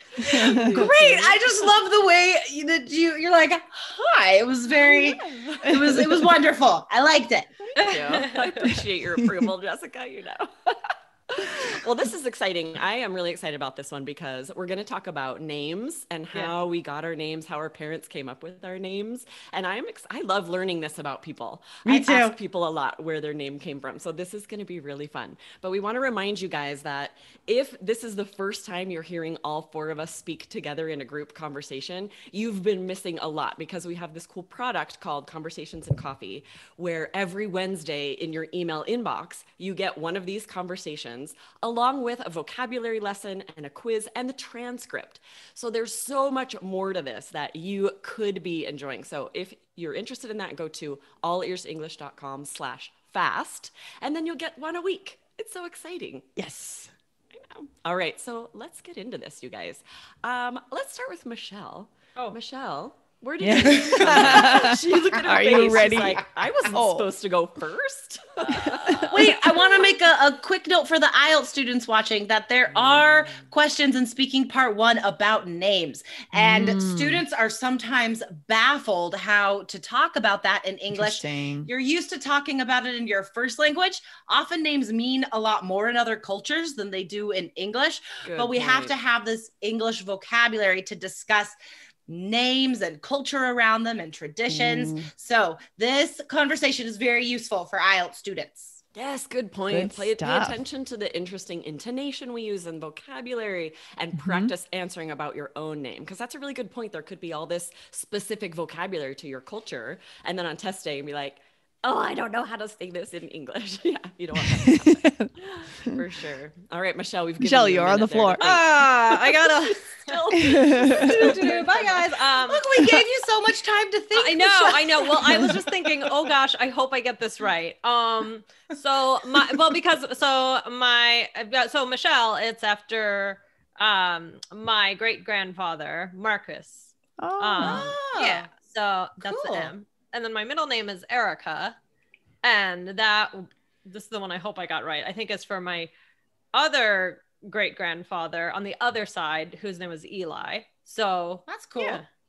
Great. I just love the way you- that you you're like, hi. It was very it was it was wonderful. I liked it. Thank you. I appreciate your approval, Jessica. You know. well, this is exciting. I am really excited about this one because we're going to talk about names and how we got our names, how our parents came up with our names, and I'm ex- I love learning this about people. Me I too. ask people a lot where their name came from, so this is going to be really fun. But we want to remind you guys that if this is the first time you're hearing all four of us speak together in a group conversation, you've been missing a lot because we have this cool product called Conversations and Coffee, where every Wednesday in your email inbox, you get one of these conversations along with a vocabulary lesson and a quiz and the transcript. So there's so much more to this that you could be enjoying. So if you're interested in that, go to allearsenglish.com slash fast, and then you'll get one a week. It's so exciting. Yes. All right, so let's get into this, you guys. Um, let's start with Michelle. Oh. Michelle, where did Yeah. you come from? She looked at her Are face. you she's ready? like, I wasn't Oh. supposed to go first. Wait, I want to make a, a quick note for the IELTS students watching that there are questions in speaking part one about names. And Mm. students are sometimes baffled how to talk about that in English. You're used to talking about it in your first language. Often names mean a lot more in other cultures than they do in English. Good but we have to have this English vocabulary to discuss names and culture around them and traditions. Mm. So this conversation is very useful for IELTS students. Yes, good point. Good Pay, pay attention to the interesting intonation we use and vocabulary and Mhm. practice answering about your own name. Because that's a really good point. There could be all this specific vocabulary to your culture. And then on test day, and be like, oh, I don't know how to say this in English. yeah, you don't want that to. For sure. All right, Michelle, we've given Michelle, you you're on the minute there to floor. Ah, I gotta. Still- do. Bye, guys. Um, Look, we gave you so much time to think. I know, Michelle. I know. Well, I was just thinking, oh gosh, I hope I get this right. Um, so my well, because so my so Michelle, it's after um my great grandfather Marcus. Um, Oh. yeah. So that's cool. the M, and then my middle name is Erica, and that this is the one I hope I got right. I think it's for my other great grandfather on the other side, whose name was Eli. So That's cool. yeah.